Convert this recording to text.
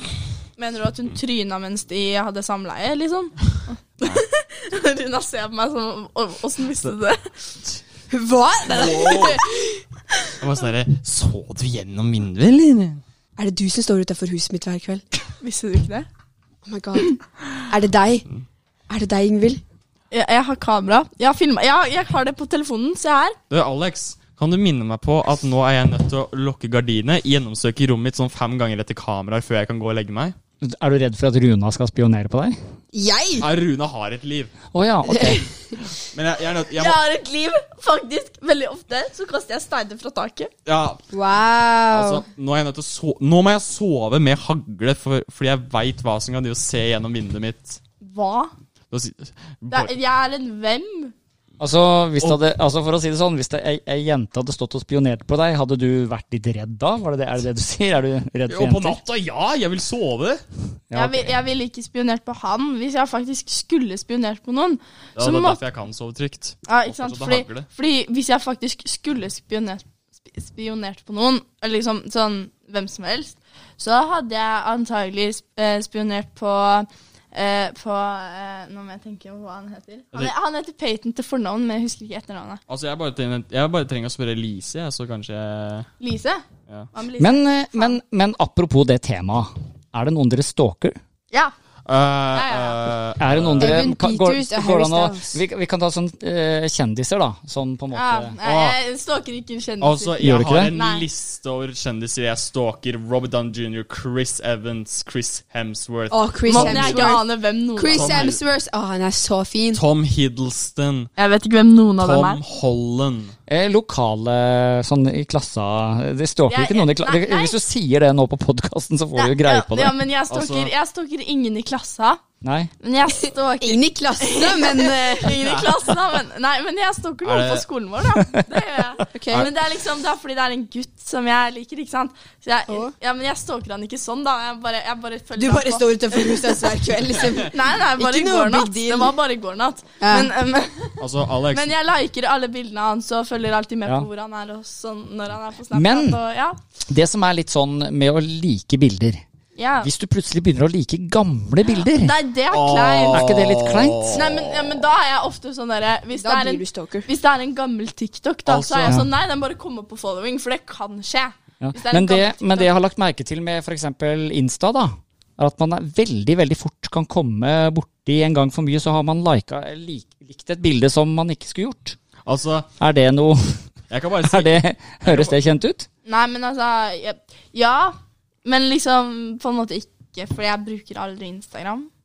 Mener du at hun tryna mens de hadde samleie, liksom? Runa ser på meg som Åssen visste du det? Hva? Jeg var sånn der, Så du gjennom vinduet, eller? Er det du som står utafor huset mitt hver kveld? Visste du ikke det? Oh my god. Er det deg? Er det deg, Ingvild? Jeg, jeg har kamera. Jeg har, filmet- jeg, jeg har det på telefonen. Se her. Du, Alex, kan du minne meg på at nå er jeg nødt til å lukke gardinene, gjennomsøke rommet mitt sånn fem ganger etter kameraer før jeg kan gå og legge meg? Er du redd for at Runa skal spionere på deg? Jeg? Nei, Rune har et liv. Å ja, ok. Men jeg, jeg er nødt jeg Jeg må, har et liv, faktisk. Veldig ofte så kaster jeg steiner fra taket. ja, Wow. altså, nå, er jeg nødt til å so- nå må jeg sove med hagle, for, fordi jeg veit hva som kan drive og se gjennom vinduet mitt. Hva? Da si- Det er, jeg er en hvem? Altså, hvis det hadde, altså For å si det sånn, hvis det- ei ei jente hadde stått og spionert på deg, hadde du vært litt redd da? Var det det, er det det du sier? Er du redd for Og på jenter? natta, ja! Jeg vil sove. Ja, Jeg, ok. vil, jeg ville ikke spionert på han hvis jeg faktisk skulle spionert på noen. Ja, det Så er må- derfor jeg kan sove trygt. Ja, ikke sant? fortsatt å Fordi, hagle. fordi hvis jeg faktisk skulle spionert, sp- spionert på noen, eller liksom sånn hvem som helst, så hadde jeg antagelig sp- eh, spionert på eh, på eh, Nå må jeg tenke på hva han heter. Han, er- han heter Peyton til fornavn, men jeg husker ikke etternavnet. Altså, jeg bare, trenger, jeg bare trenger å spørre Lise, jeg, så kanskje jeg- Lise? ja. Hva med Lise? Men, eh, men, men apropos det temaet. Er det noen dere stalker? ja. Eh, eh, Er det noen dere Evan kan- går, Peters og går det an å, Harry Styles. vi, vi kan ta sånn eh, kjendiser, da. Sånn på en ja. måte Nei, jeg stalker ikke kjendiser. eh, Altså, jeg Gjør du ikke har det? en Nei. liste over kjendiser jeg stalker. Robert Dunn jr., Chris Evans, Chris Hemsworth, Å, Chris Måten jeg ikke Hemsworth. aner hvem noen Chris Tom- Hemsworth. Å, han er så fin. Tom Hiddleston, Jeg vet ikke hvem noen av dem Tom er. Holland. Eh, Lokale sånn i klassa Det står Jeg- ikke noen i kla nei, nei. Hvis du sier det nå på podkasten, så får du jo greie på det. Ja, men jeg stalker, Altså- jeg stalker ingen i klassa. Nei? Men jeg stalker Ingen i klassen, men eh, ingen i klassen, da. Men, nei, men jeg stalker Er noen det- på skolen vår, da. Det gjør jeg. Ok. Men det er liksom det er fordi det er en gutt som jeg liker, ikke sant. Så jeg, Å. ja, men jeg stalker han ikke sånn, da. Jeg bare, jeg bare følger Du han bare på- står utenfor huset hans hver kveld, liksom. Nei, nei, bare Ikke i noe går big natt. deal. Det var bare i går natt. Ja. Men, eh, men, Altså, Alex, men jeg liker alle bildene hans og følger alltid med Ja. på hvor han er og sånn når han er på Snapchat. Men- og, ja. Det som er litt sånn med å like bilder Ja. Hvis du plutselig begynner å like gamle bilder Nei, det er Åh. Er kleint. ikke det litt kleint? Nei, men, ja, men da er jeg ofte sånn derre hvis, Da det er blir en- du stalker. hvis det er en gammel TikTok, da, Altså- så er jeg Ja. sånn Nei, den bare kommer på following, for det kan skje. Ja. Hvis det er Men, en gammel det, TikTok. men det jeg har lagt merke til med f.eks. Insta, da, er at man er veldig veldig fort kan komme borti en gang for mye, så har man lika, lik, likt et bilde som man ikke skulle gjort. altså, Er det noe jeg kan bare si er det, Høres det kjent ut? Nei, men altså ja, ja, men liksom på en måte ikke, for jeg bruker aldri Instagram.